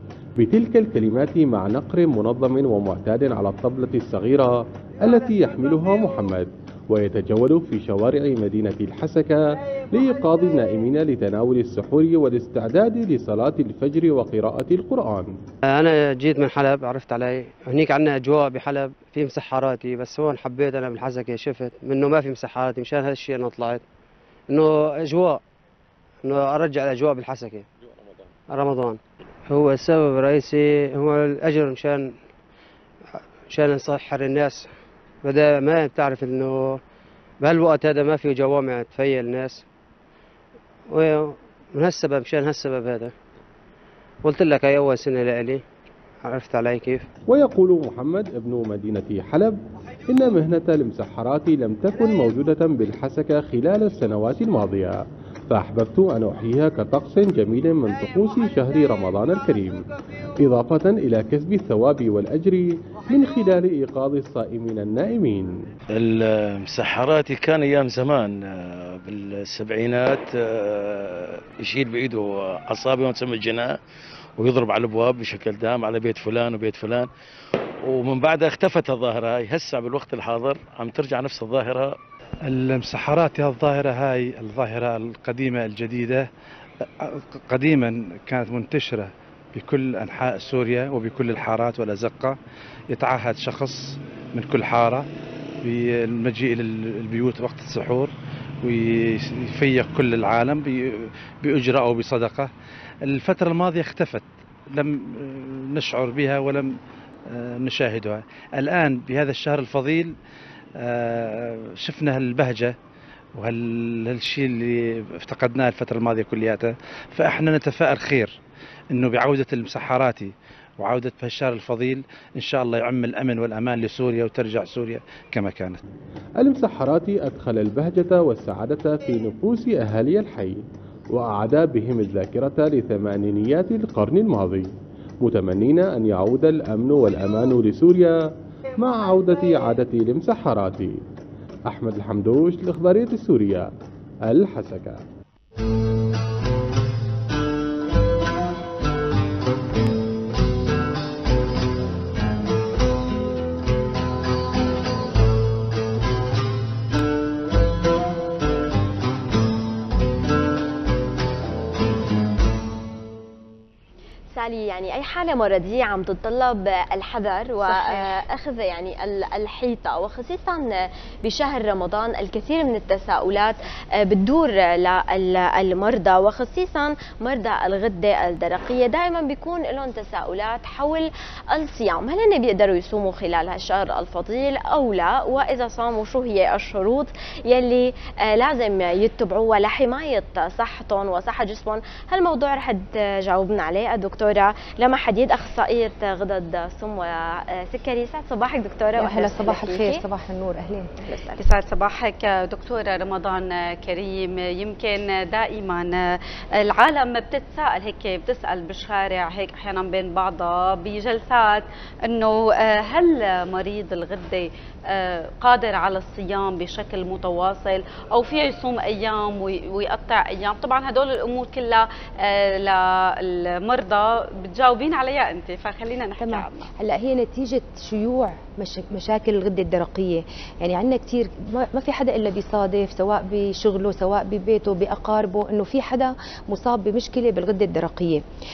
بتلك الكلمات مع نقر منظم ومعتاد على الطبلة الصغيرة التي يحملها محمد. ويتجول في شوارع مدينة الحسكة لإيقاظ النائمين لتناول السحور والاستعداد لصلاة الفجر وقراءة القرآن. أنا جيت من حلب عرفت علي. هنيك عندنا أجواء بحلب في مسحراتي بس هون حبيت أنا بالحسكة شفت منه ما في مسحراتي مشان هذا الشيء أنا طلعت. إنه أجواء إنه أرجع الأجواء بالحسكة. رمضان. هو السبب الرئيسي هو الأجر مشان مشان نسحر الناس. بدا ما بتعرف إنه بهالوقت هذا ما في جوامع تفيل الناس. ومن هالسبب مشان هالسبب هذا؟ قلت لك هي أول سنة لإلي. عرفت علي كيف؟ ويقول محمد ابن مدينة حلب إن مهنة المسحرات لم تكن موجودة بالحسكة خلال السنوات الماضية. فأحببت أن أحييها كطقس جميل من طقوس شهر رمضان الكريم. إضافة إلى كسب الثواب والأجر من خلال إيقاظ الصائمين النائمين. المسحرات كان أيام زمان بالسبعينات يشيل بإيده عصابة ونسمى الجناء ويضرب على الأبواب بشكل دام على بيت فلان وبيت فلان. ومن بعدها اختفت الظاهرة هسه بالوقت الحاضر عم ترجع نفس الظاهرة. المسحرات هذه الظاهرة هاي الظاهرة القديمة الجديدة قديما كانت منتشرة بكل أنحاء سوريا وبكل الحارات والأزقة. يتعهد شخص من كل حارة بالمجيء إلى البيوت وقت السحور ويفيق كل العالم بأجرة أو بصدقة. الفترة الماضية اختفت لم نشعر بها ولم نشاهدها. الآن بهذا الشهر الفضيل شفنا البهجة وهالشيء اللي افتقدناه الفترة الماضية كلياتها فإحنا نتفائل خير إنه بعودة المسحراتي وعودة بهالشهر الفضيل إن شاء الله يعم الأمن والأمان لسوريا وترجع سوريا كما كانت. المسحراتي أدخل البهجة والسعادة في نفوس أهالي الحي وأعاد بهم الذاكرة لثمانينيات القرن الماضي متمنين أن يعود الأمن والأمان لسوريا مع عودة عادة المسحرات أحمد الحمدوش الإخبارية السورية الحسكة. يعني أي حالة مرضية عم تتطلب الحذر واخذ يعني الحيطة. وخصيصا بشهر رمضان الكثير من التساؤلات بتدور للمرضى وخصيصا مرضى الغدة الدرقية دائما بيكون لهم تساؤلات حول الصيام. هل هن بيقدروا يصوموا خلال هالشهر الفضيل أو لا؟ وإذا صاموا شو هي الشروط يلي لازم يتبعوها لحمايه صحتهم وصحة جسمهم؟ هالموضوع رح تجاوبنا عليه الدكتورة لما حديد أخصائية غدد سم وسكري سعد صباحك دكتورة وأهلا صباح الخير صباح النور. أهلين. يسعد صباحك دكتورة رمضان كريم. يمكن دائما العالم بتتساءل هيك بتسأل بالشارع هيك أحيانا بين بعضها بجلسات إنه هل مريض الغدة قادر على الصيام بشكل متواصل أو في يصوم أيام ويقطع أيام. طبعا هدول الأمور كلها للمرضى بتجاوبين عليها أنت فخلينا نحكي عنها. هلأ هي نتيجة شيوع مشاكل الغدة الدرقية. يعني عندنا كثير ما في حدا إلا بيصادف سواء بشغله سواء ببيته بأقاربه إنه في حدا مصاب بمشكلة بالغدة الدرقية.